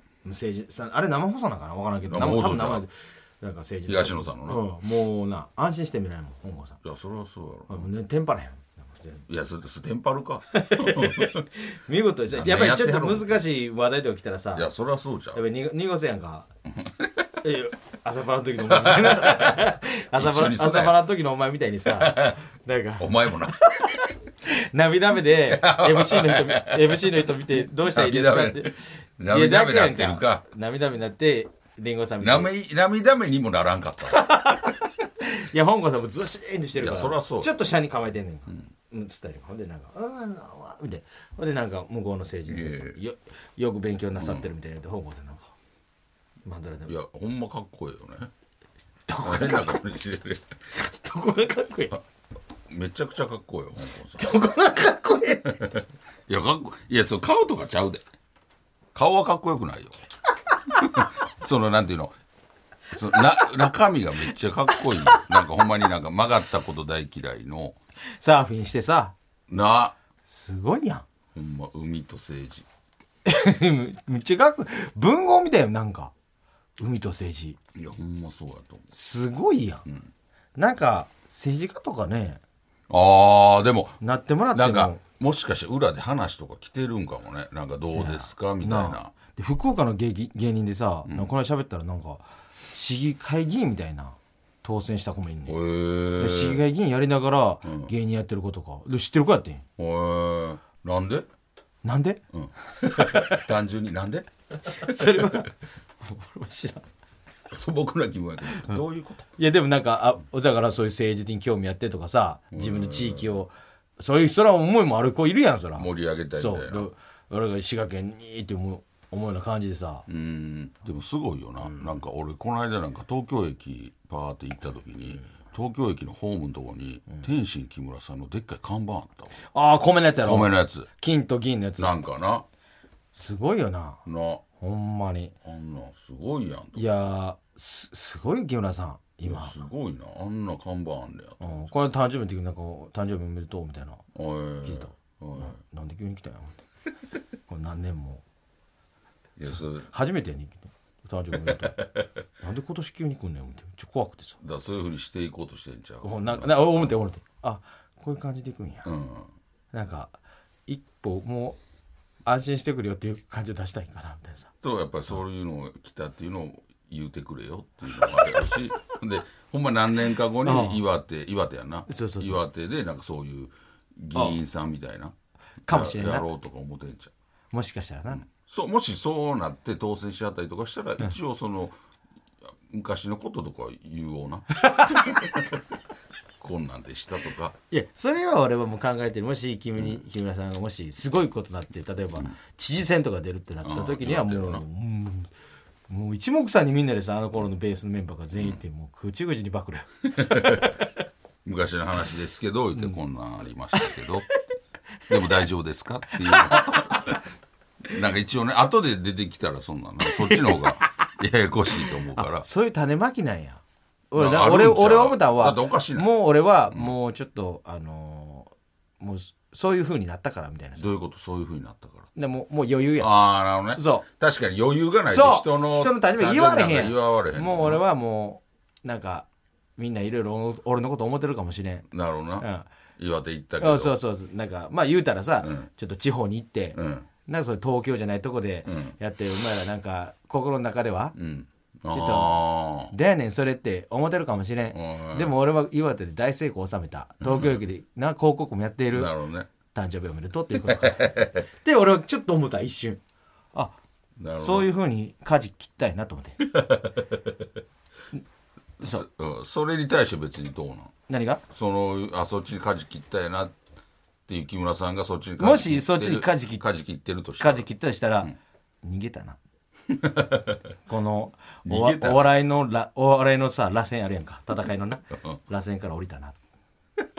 政治さあれ生放送なんかなわからんけど、生放送多分じゃん生でなんか政治東野さんのうん、もうな、安心して見られんもん、香港さん。いやそれはそうやろ、あもうね、テンパらへん。全部いやそれそれテンパる か見事ですやっぱりちょっと難しい話題とか来たらさい、やそれはそうじゃんやっぱり濁濁せやん か。いや朝パラの時のお前み たいな朝パ一緒ラにすなよ朝パラの時のお前みたいにさ、なんかお前もな涙目で MC の人見 MC の人見てどうしたらいいですかって。涙目いや涙目になってるか。涙目になってリンゴさんみたいなに。め涙目にもならんかったいや香港さんもずっしりとしてるから。いやそらそうちょっと下に構えてんねんか。うん、スタイルほんでなんか「うんうんうん」みたいなほんでなんか向こうの政治の人さよよく勉強なさってるみたいな言うて香港さんなんかまんざらでもいどやほんまかっこいいよねこ変な顔してるこがかっこいいめちゃくちゃかっこいいよ香港さんどこがかっこいい いやかっこいやそう顔とかちゃうで顔はかっこよくないよ そのなんていうのそのな中身がめっちゃかっこいいのなんかほんまになんか曲がったこと大嫌いのサーフィンしてさなすご いやほんま海と政治んめっちゃかっこいい文豪みたいよなんか海と政治いやほんまそうやとすごいやん、なんか政治家とかね思うあーでもなってもらってなもんかもしかして裏で話とか来てるんかもねなんかどうですかみたいなあで福岡の芸芸人でさ、なんかこの間喋ったらなんか市議会議員みたいな当選した子もいんねへんえで市議会議員やりながら芸人やってる子とか、で知ってる子やってんへーなんでなん で単純になんでそれは俺も知らん 素朴な疑問やけどどういうこといやでもなんかあだからそういう政治に興味あってとかさ自分の地域をそういうそら思いもある子いるやんそら盛り上げたいみそたいなうで俺が滋賀県にって思う思うような感じでさ、うんでもすごいよな、なんか俺この間なんか東京駅パーって行った時に、東京駅のホームのとこに、天心木村さんのでっかい看板あったわああ米のやつやろ米のやつ金と銀のやつなんかなすごいよななほんまにあんなんすごいやんといやーすすごい木村さん今、すごいなあんな看板あんねやとうん、これ誕生日の時になんか誕生日おめでとうみたいな聞いたなんで急に来たんやろって これ何年もいやそう初めてやねんけど誕生日おめでと うなんで今年急に来んねん思ってちょ怖くてさだそういうふうにしていこうとしてんちゃうもうなんかな思って思ってあこういう感じでいくんや、うんなんか一歩もう安心してくれよっていう感じを出したいんかなみたいなさとやっぱりそういうのを来たっていうのを言うてくれよっていうのが あるしでほんま何年か後に岩手岩手やんなそうそうそう岩手でなんかそういう議員さんみたいなかもしれんなやろうとか思ってんちゃうもしかしたらな、そうもしそうなって当選しあったりとかしたら一応その、昔のこととか言お うなこんなんでしたとかいやそれは俺はもう考えてるもし君に木村さんがもしすごいことになって例えば知事選とか出るってなった時にはうんもう、なってるうんもう一目散にみんなでさあの頃のベースのメンバーが全員ってもう口々に暴露よ 昔の話ですけど言ってこんなんありましたけど、でも大丈夫ですかっていうなんか一応ね後で出てきたらそんなのそっちの 方がややこしいと思うからそういう種まきなんや俺まあなあるんち俺ゃう俺は思ったんはだっておかしいなもう俺はもうちょっと、あのーもうそういう風になったからみたいなどういうことそういうふうになったからでもうもう余裕やああなるほどねそう確かに余裕がないとそう人の立場言われへんやん言われへんもう俺はもうなんかみんないろいろ俺のこと思ってるかもしれんなるほどうな、ん岩手行ったけどあそうそうそうなんかまあ言うたらさ、うんちょっと地方に行って、うんなんかそれ東京じゃないとこでうんやってる、お前らなんか心の中ではうんあっとあ「だよねんそれ」って思ってるかもしれうんんでも俺は岩手で大成功を収めた東京駅でな広告もやっているなるほどね誕生日おめでとうっていうことかで俺はちょっと思った一瞬あなるほどそういうふうに舵切ったいなと思ってそううんそれに対して別にどうなん何がそのあそっちに舵切ったやなっていう木村さんがそっちに舵切ってるもしそっちに舵切っ舵切ってるとしたら舵切ったとしたら、逃げた なこのお逃げたなお笑いのらお笑いのさ螺旋あるやんか戦いの なうん螺旋から降りた な